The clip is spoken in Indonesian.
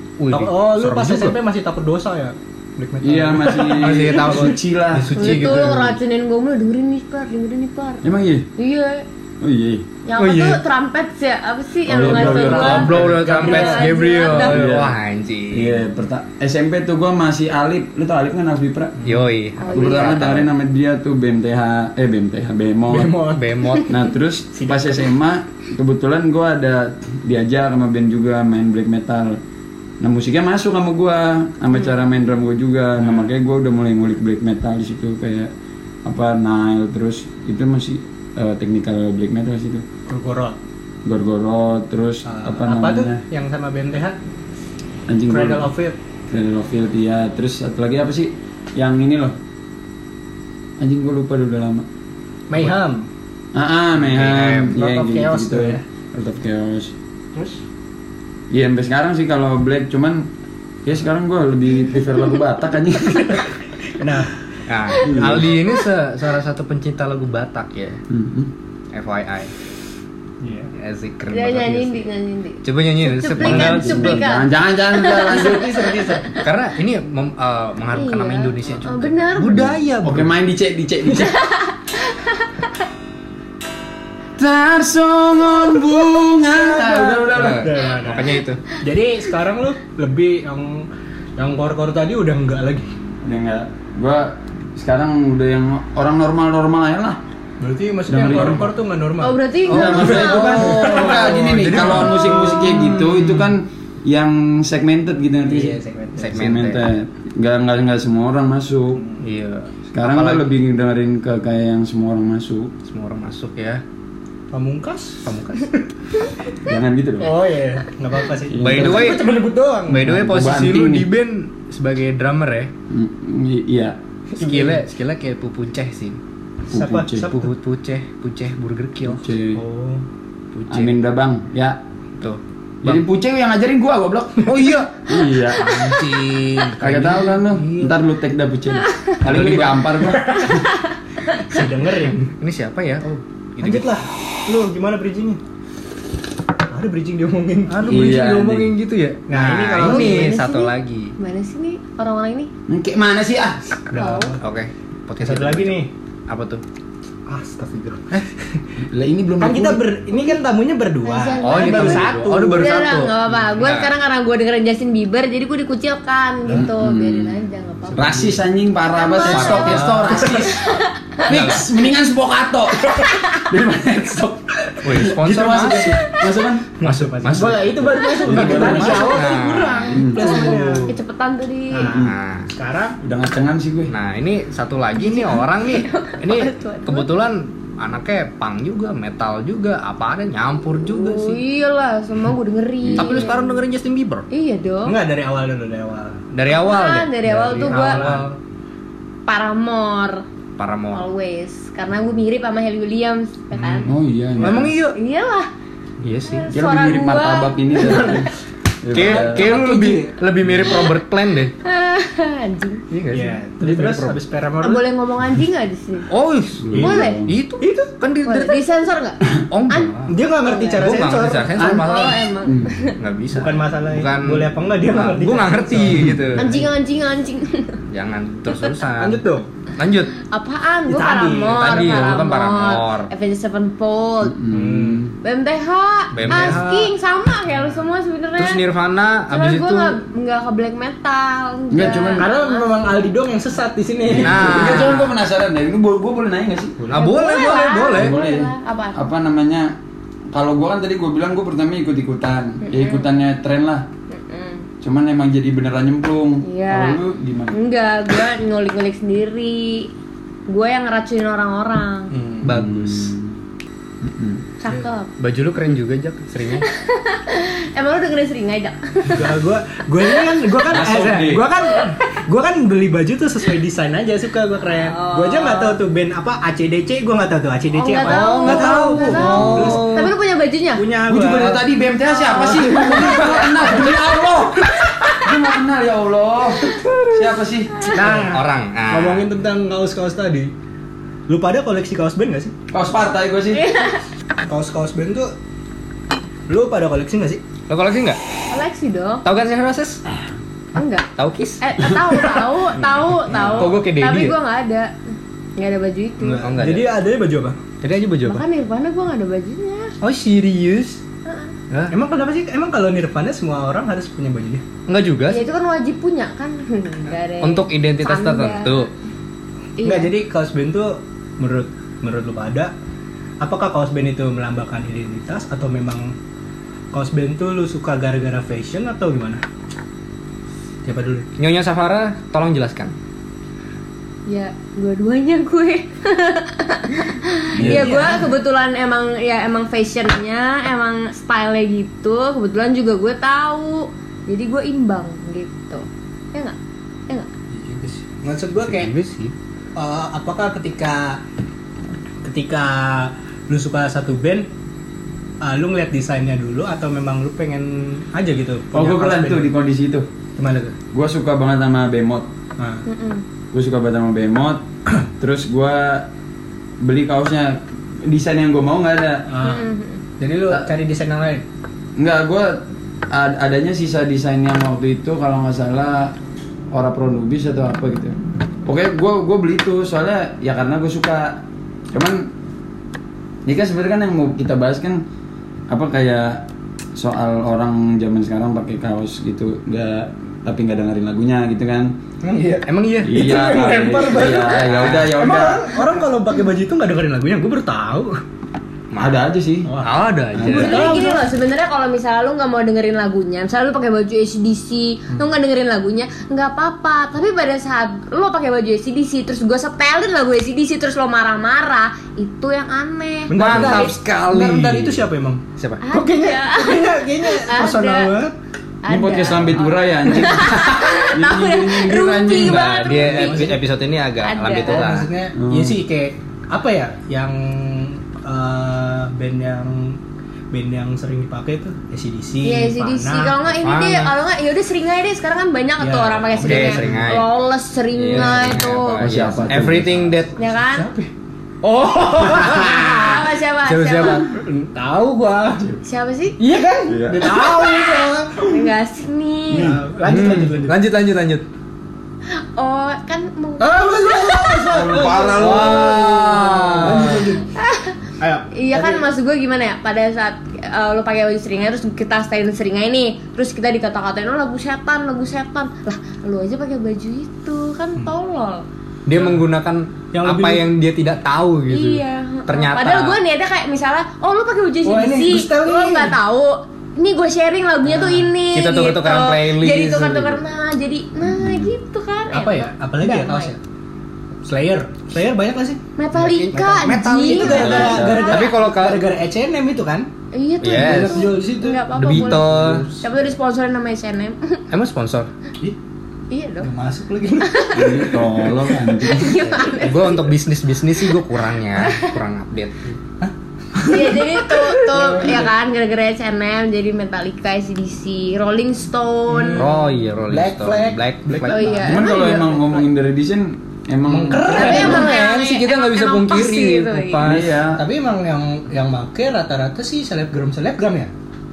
Wih, oh lu serem pas juga. SMP masih takut dosa ya black metal iya masih Masih tahu. suci lah Disuci Itu gitu lo ngeracunin gue mulu, dengerin nih par, dengerin nih par. emang iya Iya. oh iya Yang Oh, apa iya. tuh trumpet ya? Apa sih yang Oh, lo iya, ngasih Gabriel. gue? Goblok udah sampai Gabriel. Gabriel. Iya. Wah anjing. iya perta- SMP tuh gue masih alip lu tau alip kan harus Bipra Yoi. gue iya, pertama dengerin nama dia tuh BMTH eh BMTH behemoth Behemoth. Bemot. Nah terus pas SMA kebetulan gue ada diajak sama band juga main black metal. Nah musiknya masuk sama gue, sama Hmm. cara main drum gue juga. Nah makanya gue udah mulai ngulik black metal di situ kayak apa Nile terus itu masih eh, technical black metal situ. Gorgorot Gorgorot terus apa, Ah, apa tuh namanya yang sama BMTH anjing Cradle gua- of Filth Cradle of Filth, iya. Terus satu lagi apa sih yang ini loh? Anjing gue lupa udah lama. Mayhem Ah, ah Mayhem, Lord Iya, of gitu- Chaos gitu. tuh ya. Lord of Chaos. terus Iya sampai sekarang sih kalau black cuman ya sekarang gue lebih prefer lagu Batak anjing. nah Nah, Hmm. Hmm. Aldi ini se- salah satu pencinta lagu Batak ya. Mhm. FYI. Iya. Asik keren Dia banget. nyanyiin Yes. di nyanyiin di. Coba nyanyiin Cuplikan, sepenggal. cuplikan. Jangan jangan jangan jangan, lanjut. Teaser, teaser. Karena ini mem- eh, mengharumkan nama Iya. Indonesia juga. Oh, benar. Budaya, bro. Oke main dicek dicek dicek. Tarsongon bunga. Nah, udah udah udah. Nah, Udah, udah. makanya itu. Jadi sekarang lu lebih yang yang core-core tadi udah enggak lagi. Udah enggak. Gua sekarang udah yang orang normal-normal aja lah. Berarti maksudnya yang Dengerin. core-core tuh nggak normal. Oh berarti Enggak, nggak maksudnya itu kan normal. enggak Oh, gini nih. Jadi Kalau normal. musik-musik kayak gitu itu kan yang segmented gitu nanti. Iya, segmented. Segmented. segmented. Enggak enggak enggak semua orang masuk. Iya. Sekarang gua lebih dengerin ke kayak yang semua orang masuk. Semua orang masuk ya. Pamungkas. Kamu kan. Jangan gitu dong. Oh iya, nggak apa-apa sih. By the way, Gua cuma nyebut doang. by the way Gua posisi lu banting di Nah, nih. band sebagai drummer ya. Mm, i- Iya. Skillnya, skillnya kayak pupuceh sih. Siapa? Puceh. Siapa? Puhut puceh, puceh burger kill. Cuy. Oh. Puceh. Amin dah bang. Ya. Tuh. Jadi Puceng yang ngajarin gua goblok. Oh iya. iya. Anjing. Kagak tahu kan lu. Ntar lu tag dah Puceng. Kali lu digampar gua. Saya dengerin. Ini siapa ya? Oh, Lanjut lah. Lu gimana bridgingnya? Ada bridging diomongin. Aduh, Iya, iya, ngomongin anjing. gitu ya. Nah, ini ini kalau gimana sih satu ini? lagi. Mana sih nih orang-orang ini? Kayak mana sih ah? Udah. Tahu. Oke, podcast itu. Satu lagi nih. Apa tuh? Astagfirullah. Eh, Lah ini belum Kan kita dipulih. ber ini kan tamunya berdua. Azan. Oh, ini baru tamu satu. dua. Oh, ini baru Udah lah, satu. nggak apa-apa. Gue Nah. sekarang karena gue dengerin Justin Bieber, jadi gue dikucilkan gitu. Hmm. Biarin aja, nggak apa-apa. Rasis anjing parah banget Parah. stop ya stop rasis. Fix mendingan spokato. Daripada stop. Wih, Gitu sponsor masuk masuk. sih. Masuk kan? Masuk, Masuk. Boleh, itu baru masuk. Itu baru Tadi masuk. di awal tadi Nah. kurang. placementnya. Kecepetan tadi. Nah. Nah, Sekarang Udah ngacengan sih gue. nah ini satu lagi nih orang nih. Ini kebetulan anaknya pang juga, metal juga, apa ada nyampur juga Oh sih. iyalah, semua gue dengerin. Tapi lu sekarang dengerin Justin Bieber Iya dong. enggak dari awal dulu dari awal. dari awal Ah, deh. dari awal tuh gue awal Paramore Paramore. always karena gue mirip sama Hayley Williams, ya kan? Hmm. Oh iya. iya. Emang iya? Iyalah. Iya sih. Kira lebih suara mirip gua. martabak ini. ya. daripada- iya. Kayak kayak lu lebih lebih mirip Robert Plant deh. anjing. Iya nggak sih? Iya. Terus terus habis Ah, Paramore boleh ngomong anjing nggak di sini? Oh, is- Iya. Boleh. itu itu kan di Boleh. dari Disensor nggak? Oh, enggak. dia nggak ngerti cara Gua nggak sensor. ngerti cara sensor An- malah. Oh emang. Hmm. Nggak bisa. Bukan masalah Bukan boleh apa enggak, dia nggak ngerti Gue cara nggak ngerti gitu. Anjing anjing anjing. Jangan terus-terusan. Lanjut dong. Lanjut. Nah, Apaan? Gue Ya, tadi, Paramore, tadi, lu kan Paramore. Avenged Sevenfold, Hmm. BMTH, BMTH. Asking sama kayak lu semua sebenarnya. Terus Nirvana Cuman abis gue itu nggak nggak ke black metal. Nggak, Hmm. cuman Karena memang Aldi dong yang sesat di sini. Nah. Enggak, cuman gue penasaran deh. Ini gue boleh nanya gak sih? Ah, boleh, boleh, lah, boleh. Boleh. lah. Apaan? apa namanya kalau gua kan tadi gua bilang gua pertama ikut ikutan ya ikutannya tren lah Mm-mm. cuman emang jadi beneran nyemplung Hmm, Iya. kalau lu gimana Enggak, gue ngulik-ngulik sendiri. Gue yang ngeracunin orang-orang. Hmm. Hmm. bagus. Cakep. Baju lu keren juga, Jak, seringnya. Emang lu dengerin sering aja? Gua gua gua ini kan gua kan Masuk eh, nih. gua kan gua kan beli baju tuh sesuai desain aja suka gua keren. Gua aja nggak tahu tuh band apa ACDC, gua nggak tahu tuh ACDC Oh, nggak Oh, apa. tahu. nggak tahu. Nggak tahu. Terus Tapi lu punya bajunya? punya Gua gua. juga dari tadi BMTH siapa sih? Gua mau kenal, demi Allah. Gua mau kenal ya Allah. Siapa sih? Nah, Orang. Nah. ngomongin tentang kaos-kaos tadi. Lu pada koleksi kaos band gak sih? Kaos partai ya gua sih. Kaos-kaos band tuh lu pada koleksi gak sih? Lo koleksi nggak? Koleksi dong. Tahu kan sih Roses? Enggak. Tahu Kiss? Eh, tahu, tahu, tahu, tahu. Kok gua kayak Dedi Tapi ya? gue nggak ada. Nggak ada baju itu. Nggak. Oh, nggak Jadi adanya baju apa? Jadi aja baju apa? Bahkan Nirvana gue nggak ada bajunya. Oh, serius? Hah? Emang kenapa sih? Emang kalau Nirvana semua orang harus punya bajunya? Enggak juga Ya sih. itu kan wajib punya kan? Enggak ada. Untuk identitas Sandal. tertentu. Iya. Nggak, jadi kaos band tuh menurut menurut lu pada apakah kaos band itu melambangkan identitas atau memang kaos band tuh lu suka gara-gara fashion atau gimana? Siapa dulu? Nyonya Safara, tolong jelaskan. Ya, dua-duanya gue. Iya. Ya gue kebetulan emang ya emang fashionnya emang style gitu kebetulan juga gue tahu jadi gue imbang gitu ya nggak ya nggak Maksud gue kayak Serius sih. eh, apakah ketika ketika lu suka satu band eh, lu ngeliat desainnya dulu atau memang lu pengen aja gitu? Oh, gua punya kaos pernah band? tuh di kondisi itu. gimana tuh? Gua suka banget sama Bemot. Nah, Mm-mm. Gua suka banget sama Bemot. Terus gua beli kaosnya desain yang gua mau nggak ada. ah, Mm-mm. Jadi lu cari desain yang lain. Enggak, gue adanya sisa desain yang waktu itu kalau nggak salah ora pro Nubis atau apa gitu. Oke, gue gue beli itu soalnya ya karena gue suka. Cuman ini kan sebenarnya kan yang mau kita bahas kan apa kayak soal orang zaman sekarang pakai kaos gitu nggak tapi nggak dengerin lagunya gitu kan Emang iya. Emang iya? Itu yang kali. lempar banget. iya ya udah ya udah Emang orang, orang kalau pakai baju itu nggak dengerin lagunya, gue baru tahu. ada aja sih Oh, ada aja. Sebenarnya gini loh, sebenarnya kalau misalnya lu nggak mau dengerin lagunya, misalnya lu pakai baju ACDC, Hmm. lu nggak dengerin lagunya, nggak apa-apa. Tapi pada saat lu pakai baju ACDC, terus gue setelin lagu ACDC, terus lo marah-marah, itu yang aneh. Mantap bentar. sekali. Bentar, bentar, itu siapa emang? Siapa? Ah, Kok kayaknya, kok kayaknya, kayaknya Ada. personal banget. ini podcast lambe tura ya anjing Tahu ya, Nyindir-nyindir rumpi anjing. Nah, banget, dia rumpi. epi- episode ini agak Ada. lambe Oh, tura. maksudnya, ya sih kayak apa ya yang eh, band yang band yang sering dipakai tuh ACDC, Iya, ACDC. Kalau nggak ini deh, Mana? kalau nggak yaudah seringai deh. Sekarang kan banyak Iya. tuh orang pakai Oke, seringai. seringai. Lolos Iya, seringai tuh. Oh, Apa, Masih yes. apa tuh? Everything that Ya kan? Oh. Apa siapa? siapa siapa? Tahu gua. Siapa sih? Iya kan? Iya. Dia tahu soalnya. Enggak asik nih. Iya. Nah, lanjut, lanjut, lanjut. Hmm. Lanjut lanjut lanjut. Oh, kan mau Ah, lanjut, lanjut, lanjut. Parah lu. Lanjut, lanjut. Ayo. Iya kan Tadi- maksud gue gimana ya pada saat uh, lo pakai baju seringai terus kita stylin seringai nih terus kita dikata-katain oh lagu setan lagu setan lah lo aja pakai baju itu kan tolol Dia menggunakan Yang apa lebih- yang dia tidak tahu gitu. iya Ternyata. padahal gue niatnya kayak misalnya oh lo pakai baju Wah, ini sih gue style lo nih. nggak tahu ini gue sharing lagunya tuh ini Kita tukar-tukaran gitu. playlist. jadi tukar-tukar nah jadi nah gitu kan apa ya? Enak. Apalagi ya Damai. kaos ya? Slayer, Slayer banyak gak sih? Metallica, Metal anjing. itu gara-gara Metallica. gara-gara Iya. Tapi kalau ka- gara-gara H&M itu kan Iya tuh. Yes. banyak jual di situ. Enggak apa-apa. The boleh. Beatles. Tapi udah sponsorin sama SNM. Emang sponsor? Ih, iya dong. nggak masuk lagi. Ih, Iya, tolong anjing Iya. gue untuk bisnis bisnis sih gue kurang ya, kurang update. Iya jadi tuh tuh Iya, ya kan gara-gara SNM jadi Metallica, ACDC, Rolling Stone. Oh iya Rolling Black Stone. Flag. Black Black. Oh iya. cuman kalau emang ngomongin dari desain emang Tapi emang Keren sih kita nggak bisa emang pas pungkiri sih gitu. Kupa. iya Tapi emang yang yang make rata-rata sih selebgram selebgram ya.